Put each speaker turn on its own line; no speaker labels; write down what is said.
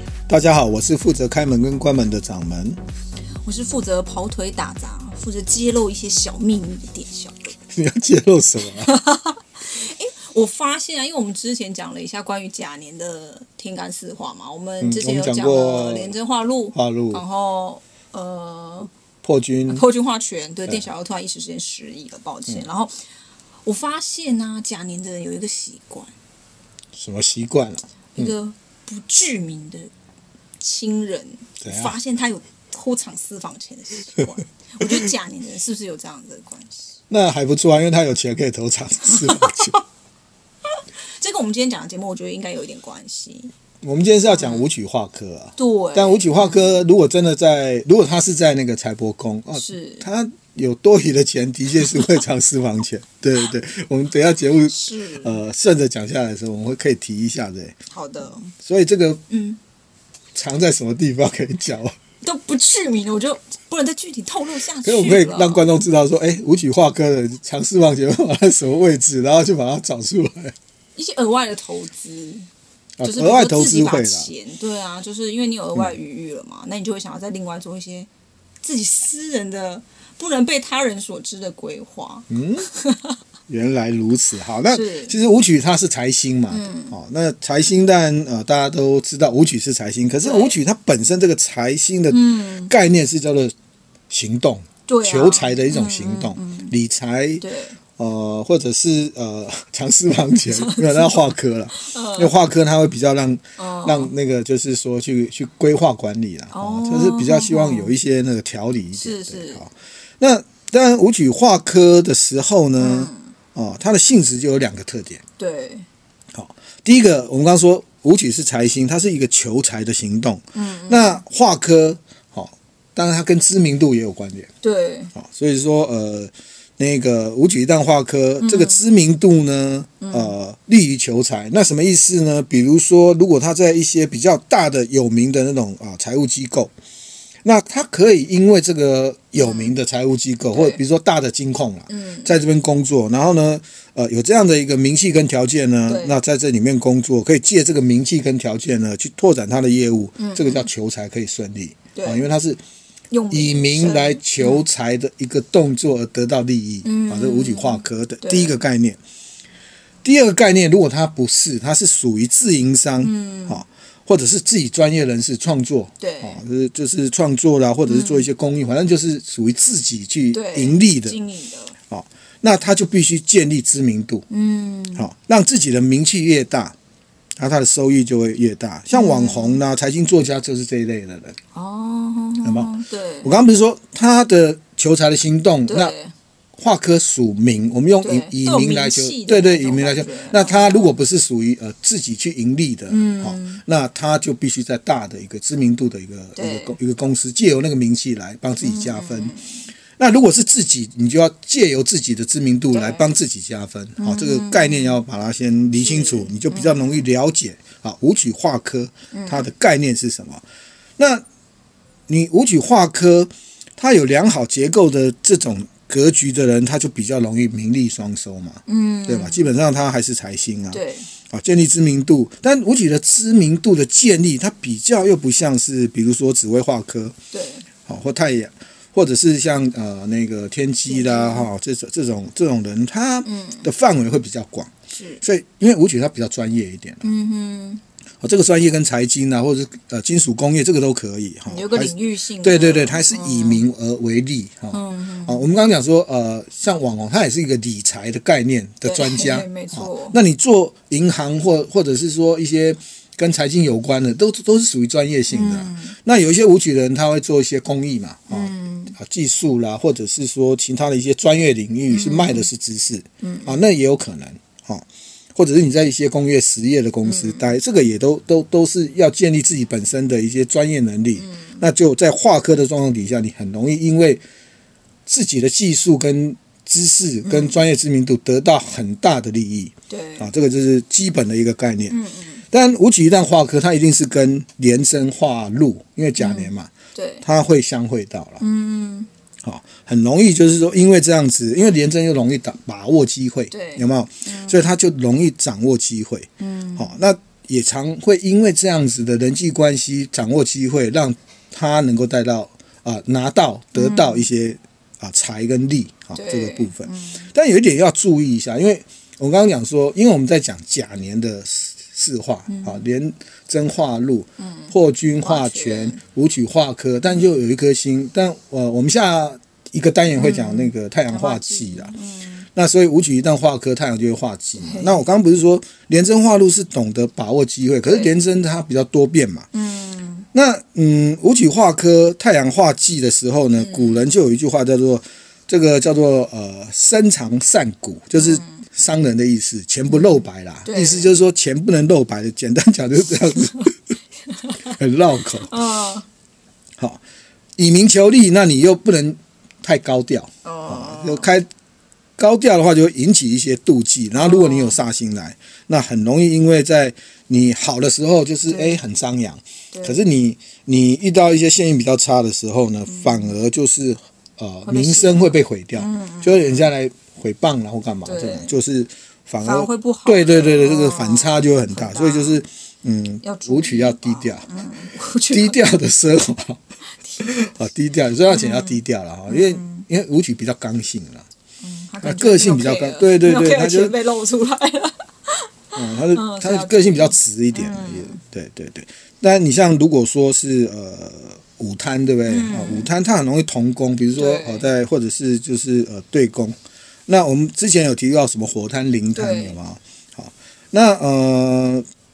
大家好，我是负责开门跟关门的掌门。
我是负责跑腿打杂、负责揭露一些小秘密的店小二。
你要揭露什么啊、
我发现啊，因为我们之前讲了一下关于甲年的天干四化嘛，我们
嗯
之前有
我们讲
了
过
廉贞化禄，
化禄嗯
然后呃
破军，
破军化权，对，店小二突然一时之间失忆了，抱
嗯
歉。然后我发现呢、甲年的人有一个习惯，
什么习惯了、
一个
嗯
不具名的亲人
怎样
发现他有偷藏私房钱的 习惯。我觉得甲年的人是不是有这样的关系？
那还不错啊，因为他有钱可以投产私房钱。
这跟我们今天讲的节目，我觉得应该有一点关系。
我们今天是要讲武曲化科啊，
对，
但武曲化科如果真的在，如果他是在那个财帛宫啊，
是
他有多余的钱，的确是会藏私房钱。对对对， 我们等一下节目
是、
呃顺着讲下来的时候，我们会可以提一下的。
好的，
所以这个
嗯，
藏在什么地方可以讲啊？
都不具名了，我就不能再具体透露 下去
可
了。
是我们可以让观众知道说，哎，舞曲画科的尝试忘节目在什么位置，然后就把它找出来。
一些额外的投资，
啊
就是比
额
如
外
说
投
自己
资会
把
啦，嗯
钱，对啊，就是因为你有额外余裕了嘛，那你就会想要再另外做一些自己私人的、不能被他人所知的规划。
嗯 原来如此。好，那
是嗯
其实舞曲它是财星嘛，哦，那财星当然呃大家都知道舞曲是财星，可是
对
舞曲它本身这个财星的
嗯，
概念是叫做行动，
对、啊，嗯
求财的一种行动，理财
对，
呃，或者是呃， 藏私房钱，没有那画科了，因为画科它会比较让、
哦
让那个就是说去去规划管理啦，嗯哦
哦
就是比较希望有一些那个条理一
是
点。对
是
好，那当然舞曲画科的时候呢，哦，它的性质就有两个特点。
对，
好，第一个我们刚刚说舞曲是财星，它是一个求财的行动。嗯，那画科好、当然它跟知名度也有关联。
对，
啊，所以说呃，那个武举一旦化科、这
嗯
个知名度呢，呃，利于求财。那什么意思呢？比如说，如果他在一些比较大的有名的那种啊财务机构，那他可以因为这个有名的财务机构，或者
嗯对
比如说大的金控啦，
嗯
在这边工作，然后呢，呃，有这样的一个名气跟条件呢
对，
那在这里面工作，可以借这个名气跟条件呢，去拓展他的业务，这个叫求财可以顺利。
嗯对
啊，因为他是
用
以
名
民来
声
求财的一个动作而得到利益，
嗯
啊，这五举化科的
对
第一个概念。第二个概念，如果它不是，它是属于自营商，嗯，好、或者是自己专业人士创作，
对嗯
啊，就是就是创作啦，或者是做一些公益，反正就是属于自己去
对
盈利的，
经营的，
那他就必须建立知名度，
嗯，
好、让自己的名气越大，然后他的收益就会越大。像网红
嗯
啦、财经作家就是这一类的人。
哦，
有没有？
对
我，刚刚不是说他的求财的行动，那
对，
化科属名，我们用
对
以以
都有
名来
名
求
气，的
对对，
那
以
种
名来
感
求
觉。啊
那他如果不是属于呃自己去盈利的，嗯，好、那他就必须在大的一个知名度的一个一
对嗯
个公一个公司，借由那个名气来帮自己加分。那如果是自己，你就要借由自己的知名度来
对嗯
帮自己加分。好、这个概念要把它先理清楚，你就比较容易了解啊。舞曲化科
嗯
它的概念是什么？那你舞曲化科，它有良好结构的这种格局的人，他就比较容易名利双收嘛，
嗯，
对吧？基本上他还是财星啊，
对，
啊，建立知名度。但舞曲的知名度的建立，它比较又不像是比如说紫薇化科，
对，
好、或太阳，或者是像呃那个天机啦哈、这种这种这种人，他的范围会比较广。
嗯是，
所以因为舞曲它比较专业一点，
嗯
哦，这个专业跟财经啊，或者是呃金属工业这个都可以哈
哼，。有个
还是
领域性的，嗯
对对对，它是以民而为利哈。啊，我们刚刚讲说，呃，像网红，他也是一个理财的概念的
对
专家
嘿， 没错
哦那你做银行或或者是说一些跟财经有关的，都都是属于专业性的
嗯
啦。那有一些舞曲人，他会做一些公益嘛，啊，
嗯
啊技术啦，或者是说其他的一些专业领
嗯
域是卖的是知识，啊，那也有可能，哈。或者是你在一些工业实业的公司
嗯
待，这个也都都都是要建立自己本身的一些专业能力。
嗯
那就在化科的状况底下，你很容易因为自己的技术跟知识跟专业知名度得到很大的利益、
对，
啊，这个就是基本的一个概念。嗯嗯。但武曲一旦化科，它一定是跟连生化禄，因为甲年嘛，
对，
它会相会到了。
嗯，
好、很容易就是说，因为这样子，因为廉政又容易打把握机会，
对嗯
有没有？所所以他就容易掌握机会。嗯，好、那也常会因为这样子的人际关系掌握机会，让他能够带到啊、拿到得到一些啊、财跟利啊、
嗯对嗯
这个部分。但有一点要注意一下，因为我刚刚讲说，因为我们在讲甲年的四四化
嗯
啊，连真化禄、破军化权、武曲化科，但就有一颗星。但呃，我们下一个单元会讲那个太阳化忌啦。那所以武曲一旦化科，太阳就会化忌嘛
嗯嘿。
那我刚刚不是说连真化禄是懂得把握机会，可是
对
连真它比较多变嘛。
嗯，
那嗯，武曲化科，太阳化忌的时候呢，
嗯
古人就有一句话叫做这个叫做呃深藏善骨，就是商人的意思，钱不露白啦。
嗯对
意思就是说钱不能露白的，简单讲就是这样 子，很绕口。
哦
好，以名求利，那你又不能太高调，
哦，
就开高调的话，就会引起一些妒忌。然后，如果你有煞星
哦
来，那很容易因为在你好的时候，就是
对
哎很张扬，
对
可是你你遇到一些现运比较差的时候呢，反而就是呃
嗯会被嗯
名声会被毁掉，就是人家来诽谤然后干嘛
对
这样，就是反
反而
而
会不好
对对对对，
哦
这个反差就会很大，
很大
所以就是嗯
要，注意
舞曲要低调。
我觉
低
得
调的奢华，啊， 低调，所以要钱要低调了哈，因为因为舞曲比较刚性啦，
他可能
个性比较高对对对
没有 care
他就是
钱被露出来了。
嗯，他是
嗯
他
是
的
要嗯
个性比较直一点，也对对对。但你像如果说是呃午贪，对不对？啊，午贪它很容易同工，比如说
嗯对
哦在或者是就是呃对攻。那我们之前有提到什么火贪、灵贪
对
有吗？好，那呃，